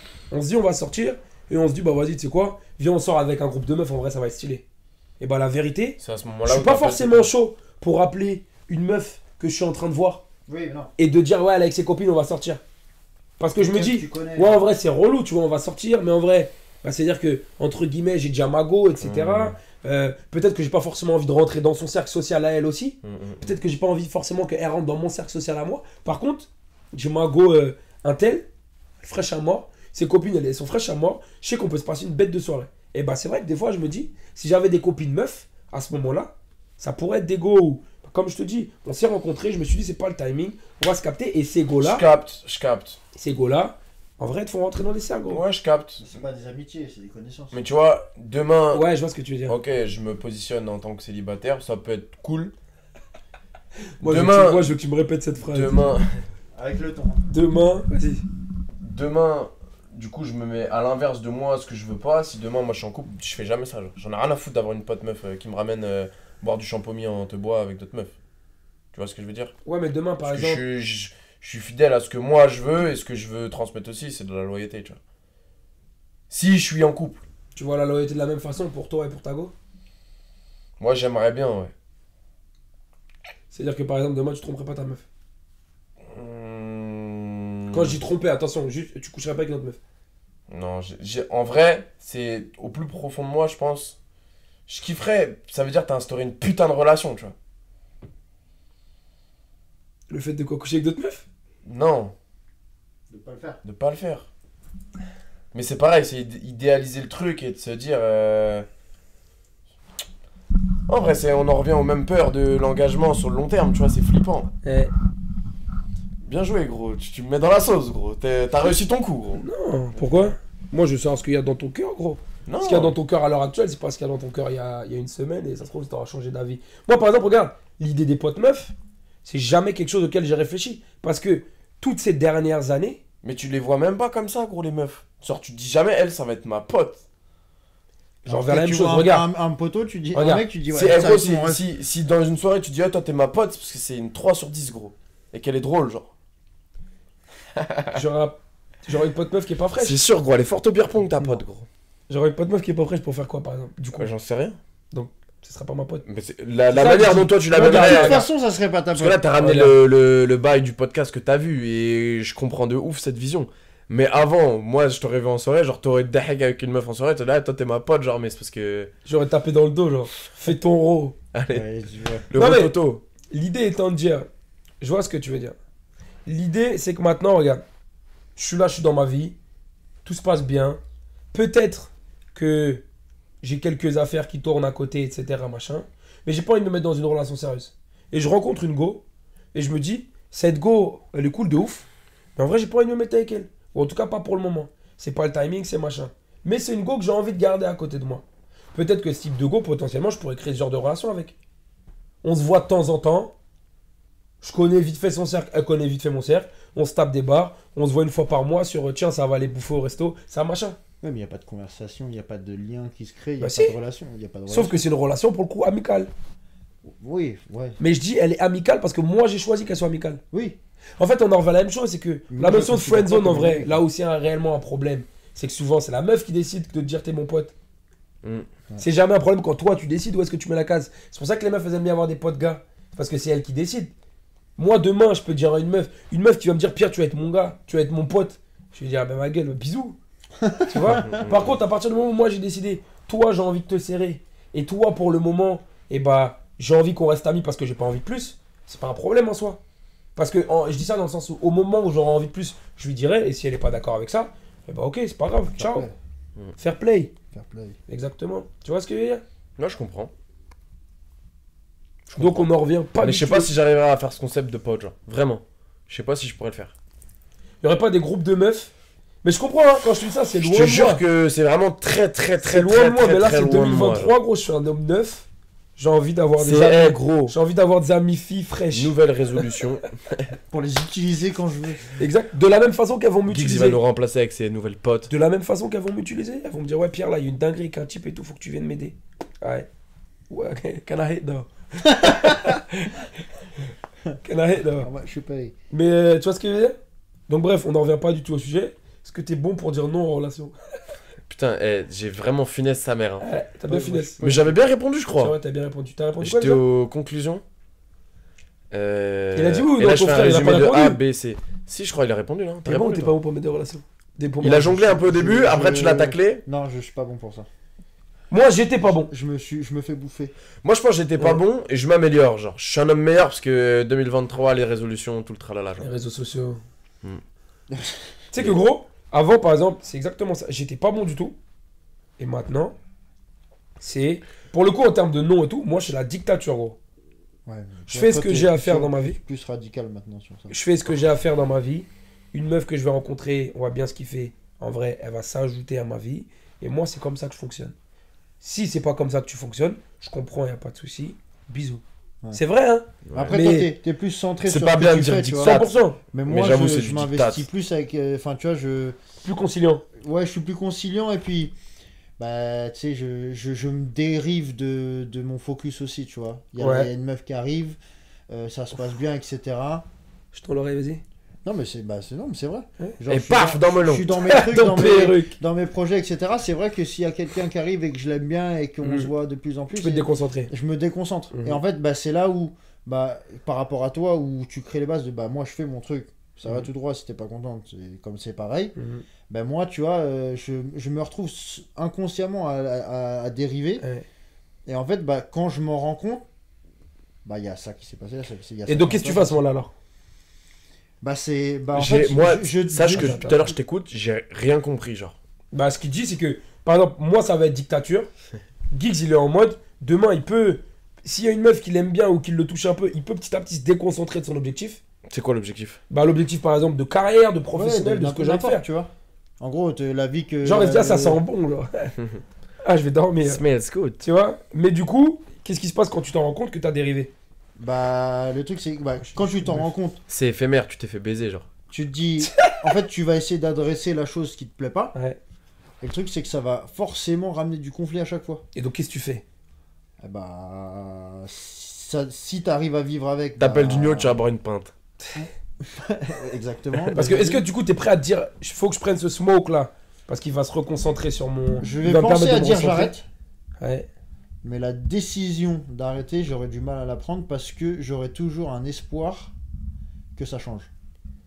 On se dit, on va sortir, et on se dit, bah vas-y, tu sais quoi, viens, on sort avec un groupe de meufs, en vrai, ça va être stylé. Et bah la vérité, vois. C'est à ce moment-là je suis où pas t'as forcément fait- chaud pour appeler une meuf que je suis en train de voir Oui, non. et de dire, ouais, elle est avec ses copines, on va sortir. Parce que je me Quelqu'un dis, tu connais, Ouais, en vrai, c'est relou, tu vois, on va sortir, mais en vrai, bah, c'est-à-dire que, entre guillemets, j'ai déjà ma go, etc. Mm. Euh, peut-être que j'ai pas forcément envie de rentrer dans son cercle social à elle aussi. Mm, mm, mm. Peut-être que j'ai pas envie forcément qu'elle rentre dans mon cercle social à moi. Par contre, j'ai ma go euh, un tel, fraîche à mort. Ses copines, elles elles sont fraîches à mort. Je sais qu'on peut se passer une bête de soirée. Et bah, c'est vrai que des fois, je me dis, si j'avais des copines meufs, à ce moment-là, ça pourrait être des go ou. Comme je te dis, on s'est rencontrés, je me suis dit, c'est pas le timing, on va se capter. Et ces go-là, Je capte, je capte. ces go-là, en vrai, ils te font rentrer dans des cercles. gros. Ouais, je capte. C'est pas des amitiés, c'est des connaissances. Mais tu vois, demain, Ouais, je vois ce que tu veux dire. ok, je me positionne en tant que célibataire, ça peut être cool. Moi, je, veux que demain- tu, moi, je veux que tu me répètes cette phrase. Demain, Avec le temps. hein, Demain, vas-y. demain, du coup, je me mets à l'inverse de moi, ce que je veux pas. Si demain, moi, je suis en couple, je fais jamais ça. genre. J'en ai rien à foutre d'avoir une pote meuf euh, qui me ramène euh, boire du champomis en te bois avec d'autres meufs. Tu vois ce que je veux dire Ouais, mais demain, par Parce que exemple. je, suis- je- je suis fidèle à ce que moi je veux et ce que je veux transmettre aussi, c'est de la loyauté, tu vois. Si je suis en couple, Tu vois la loyauté de la même façon pour toi et pour ta go moi j'aimerais bien, ouais. C'est-à-dire que par exemple, demain, tu tromperais pas ta meuf. Hmm. Quand je dis tromper, attention, juste, tu coucherais pas avec une autre meuf. Non, j'ai- j'ai- en vrai, c'est au plus profond de moi, je pense. Je kifferais, ça veut dire que t'as instauré une putain de relation, tu vois. Le fait de quoi coucher avec d'autres meufs Non, De pas le faire. de pas le faire. Mais c'est pareil, c'est id- idéaliser le truc et de se dire. euh, En vrai, c'est, on en revient aux mêmes peurs de l'engagement sur le long terme, tu vois, c'est flippant. Eh, Bien joué, gros. Tu, tu me mets dans la sauce, gros. T'es- T'as réussi ton coup, gros. non, pourquoi Moi, je veux savoir ce qu'il y a dans ton cœur, gros. Non. Ce qu'il y a dans ton cœur à l'heure actuelle, c'est pas ce qu'il y a dans ton cœur il y a, il y a une semaine et ça se trouve, t'auras changé d'avis. Moi, par exemple, regarde, l'idée des potes meufs, c'est jamais quelque chose auquel j'ai réfléchi. Parce que toutes ces dernières années, Mais tu les vois même pas comme ça, gros, les meufs. Genre, tu te dis jamais, elle, ça va être ma pote. j'en Quand reviens la même tu chose. vois un- Regarde, Un, un poteau, tu dis. Un Regarde. mec, tu dis. si, ça eh, va gros, être si, mon ref. si- si dans une soirée tu dis ah toi t'es ma pote c'est parce que c'est une 3 sur 10 gros et qu'elle est drôle genre. j'aurais un- j'aurais une pote meuf qui est pas fraîche. sûr gros elle est forte au beer pong ta pote gros. J'aurais une pote meuf qui est pas fraîche pour faire quoi, par exemple Du coup, Quoi j'en sais rien. ce sera pas ma pote. Mais c'est- la, la ça, manière je dis. dont toi tu Ouais, De mais l'amènerais. toute regarde. façon, ça serait pas ta Parce que là pote. t'as ramené Regarde. le, le, le bail du podcast que t'as vu et je comprends de ouf cette vision. Mais avant moi je t'aurais vu en soirée genre t'aurais dahek avec une meuf en soirée t'aurais dit ah toi t'es ma pote genre mais c'est parce que J'aurais tapé dans le dos, genre, fais ton ro. allez Ouais, tu vois. le Non, gros mais- toto. L'idée étant de dire, je vois ce que tu veux dire. L'idée, c'est que maintenant, regarde, je suis là, je suis dans ma vie, tout se passe bien. Peut-être que j'ai quelques affaires qui tournent à côté, etc., machin. Mais j'ai pas envie de me mettre dans une relation sérieuse. Et je rencontre une go, et je me dis, cette go, elle est cool de ouf, mais en vrai, j'ai pas envie de me mettre avec elle. Ou en tout cas, pas pour le moment. C'est pas le timing, c'est machin. Mais c'est une go que j'ai envie de garder à côté de moi. Peut-être que ce type de go, potentiellement, je pourrais créer ce genre de relation avec. On se voit de temps en temps. Je connais vite fait son cercle, elle connaît vite fait mon cercle. On se tape des bars, on se voit une fois par mois sur euh, tiens, ça va aller bouffer au resto, ça machin. Ouais, mais y a pas de conversation, y a pas de lien qui se crée, y a Bah pas si. de relation, y a pas de Sauf que c'est une relation pour le coup amicale. relation. Oui, ouais. Mais je dis, elle est amicale parce que moi j'ai choisi qu'elle soit amicale. Oui. En fait, on en revient à la même chose, c'est que la Mais moi, je notion de suis d'accord friendzone en que- vrai, là où c'est un- réellement un problème, c'est que souvent c'est la meuf qui décide de te dire t'es mon pote. Mm. C'est jamais un problème quand toi tu décides où est-ce que tu mets la case. C'est pour ça que les meufs elles aiment bien avoir des potes gars. C'est parce que c'est elles qui décident. Moi demain, je peux dire à une meuf, une meuf qui va me dire Pierre, tu vas être mon gars, tu vas être mon pote. Je vais dire ah ben ma gueule, bisous. tu vois Par contre, à partir du moment où moi j'ai décidé, toi j'ai envie de te serrer, et toi pour le moment, et bah j'ai envie qu'on reste amis parce que j'ai pas envie de plus, c'est pas un problème en soi. Parce que en- je dis ça dans le sens où au moment où j'aurai envie de plus, je lui dirai, et si elle est pas d'accord avec ça, et bah ok, c'est pas grave, ciao. play. Hmm. Fair play, Fair play. exactement. Tu vois ce que je veux dire Là je comprends. Je Donc on en revient pas mais du je sais tout. pas si j'arriverai à faire ce concept de pote genre vraiment. Je sais pas si je pourrais le faire. Il y aurait pas des groupes de meufs. Mais je comprends, hein, quand je te dis ça, c'est Je loin te de moi. jure que c'est vraiment très très très C'est loin de très, moi, très, mais là très c'est loin de moi, 2023, gros, je suis un homme neuf. J'ai envie genre. d'avoir des C'est eh, amis. gros. J'ai envie d'avoir des amis filles fraîches. Nouvelle résolution. Pour les utiliser quand je veux. Exact. De la même façon qu'elles vont Giggs il va m'utiliser. nous remplacer avec ses nouvelles potes. De la même façon qu'elles vont m'utiliser. Elles vont me dire ouais Pierre là il y a une dinguerie avec un type et tout, faut que tu viennes m'aider. Ouais. Ouais, ok. can I hit though? Can I hit though? Ah ouais, je suis payé. Mais euh, tu vois ce que je veux dire Donc bref, on n'en revient pas du tout au sujet. Est-ce que t'es bon pour dire non en relation Putain, eh, j'ai vraiment finesse sa mère. hein. Ouais, T'as bien Ouais, finesse. Mais j'avais bien répondu, je C'est crois. vrai, t'as bien répondu. T'as répondu quoi J'étais déjà aux conclusions. Euh, Il a dit oui ou et non, là, je ton fais un frère, il a résumé pas de A, répondu B, C. Si, je crois, il a répondu là. T'as T'es bon ou répondu, t'es toi. pas bon pour mettre des relations Des bons Il a moments. jonglé un peu au Je- début, je- après tu l'as taclé. Non, je suis pas bon pour ça. Moi, j'étais pas bon. Je me, suis, je me fais bouffer. Moi, je pense que j'étais pas Ouais. bon et je m'améliore. Genre, je suis un homme meilleur parce que euh, 2023, les résolutions, tout le tralala. genre. Les réseaux sociaux. Hmm. tu sais que gros, avant par exemple, c'est exactement ça. J'étais pas bon du tout. Et maintenant, c'est. Pour le coup, en termes de nom et tout, moi, c'est la dictature, gros. Ouais, Je fais ce que j'ai à faire dans ma vie. Plus radical maintenant sur ça. Je fais ce que j'ai à faire dans ma vie. Une meuf que je vais rencontrer, on va bien se kiffer. En vrai, elle va s'ajouter à ma vie. Et moi, c'est comme ça que je fonctionne. Si c'est pas comme ça que tu fonctionnes, je comprends, y a pas de souci. Bisous. Ouais. C'est vrai, hein Après, Mais- toi, t'es- t'es plus centré C'est sur pas ce que bien tu de dire fais, du tu vois. ça. 100%. Mais Mais moi, j'avoue, je, c'est je du m'investis dictat. plus avec. euh, Enfin, tu vois, je. Plus conciliant. Ouais, je suis plus conciliant et puis. Bah, tu sais, je, je, je me dérive de, de mon focus aussi, tu vois. Il y, a- Ouais. il y a une meuf qui arrive, euh, ça se passe bien, etc. Je t'en l'aurais, vas-y. Non, mais c'est bah, c'est- non, mais c'est vrai. Ouais. Genre, Et je suis paf, dans Je Melon. suis dans mes trucs, dans, Dans mes, perruque. dans mes projets, etc. C'est vrai que s'il y a quelqu'un qui arrive et que je l'aime bien et qu'on Mm. se voit de plus en plus, Tu peux te et- déconcentrer. je me déconcentre. Mhm. Et en fait, bah, c'est là où, bah, par rapport à toi, où tu crées les bases de bah, moi je fais mon truc. Ça va Mhm. tout droit si t'es pas contente. C'est- Comme c'est pareil, Mhm. ben moi, tu vois, euh, je, je me retrouve s- inconsciemment à, à- à dériver. Ouais. Et en fait, bah, quand je m'en rends compte, bah, il y a ça qui s'est passé. il y a ça qui s'est- il y a Et ça donc, qui qu'est-ce que tu s'est fais à passé. ce moment-là alors Bah, c'est. Bah, en J'ai- fait, moi, je, je- sache je- que attends, tout à l'heure, je t'écoute, j'ai rien compris, genre. Bah, ce qu'il dit, c'est que, par exemple, moi, ça va être dictature. Giggs, il est en mode, demain, il peut, s'il y a une meuf qui l'aime bien ou qui le touche un peu, il peut petit à petit se déconcentrer de son objectif. C'est quoi l'objectif Bah, l'objectif, par exemple, de carrière, de ouais, professionnel, de ce que j'ai à n'importe, Euh, faire. tu vois. En gros, t'es- la vie que. Genre, il se dit, la- ah, ça sent bon, là. ah, je vais euh, dormir. Smells good. Tu vois Mais du coup, qu'est-ce qui se passe quand tu t'en rends compte que t'as dérivé Bah, le truc, c'est que bah, quand tu t'en rends compte. C'est éphémère, tu t'es fait baiser, genre. tu te dis en fait tu vas essayer d'adresser la chose qui te plaît pas Ouais. et le truc c'est que ça va forcément ramener du conflit à chaque fois Et donc, qu'est-ce que tu fais Eh bah ça- si t'arrives à vivre avec T'appelles bah, du gnocchi, tu vas boire une pinte. exactement Parce que, est-ce que, du coup, t'es prêt à te dire, faut que je prenne ce smoke, là Parce qu'il va se reconcentrer sur mon. je il vais va me penser permettre de à me dire recentrer. j'arrête Ouais. mais la décision d'arrêter j'aurais du mal à la prendre parce que j'aurais toujours un espoir que ça change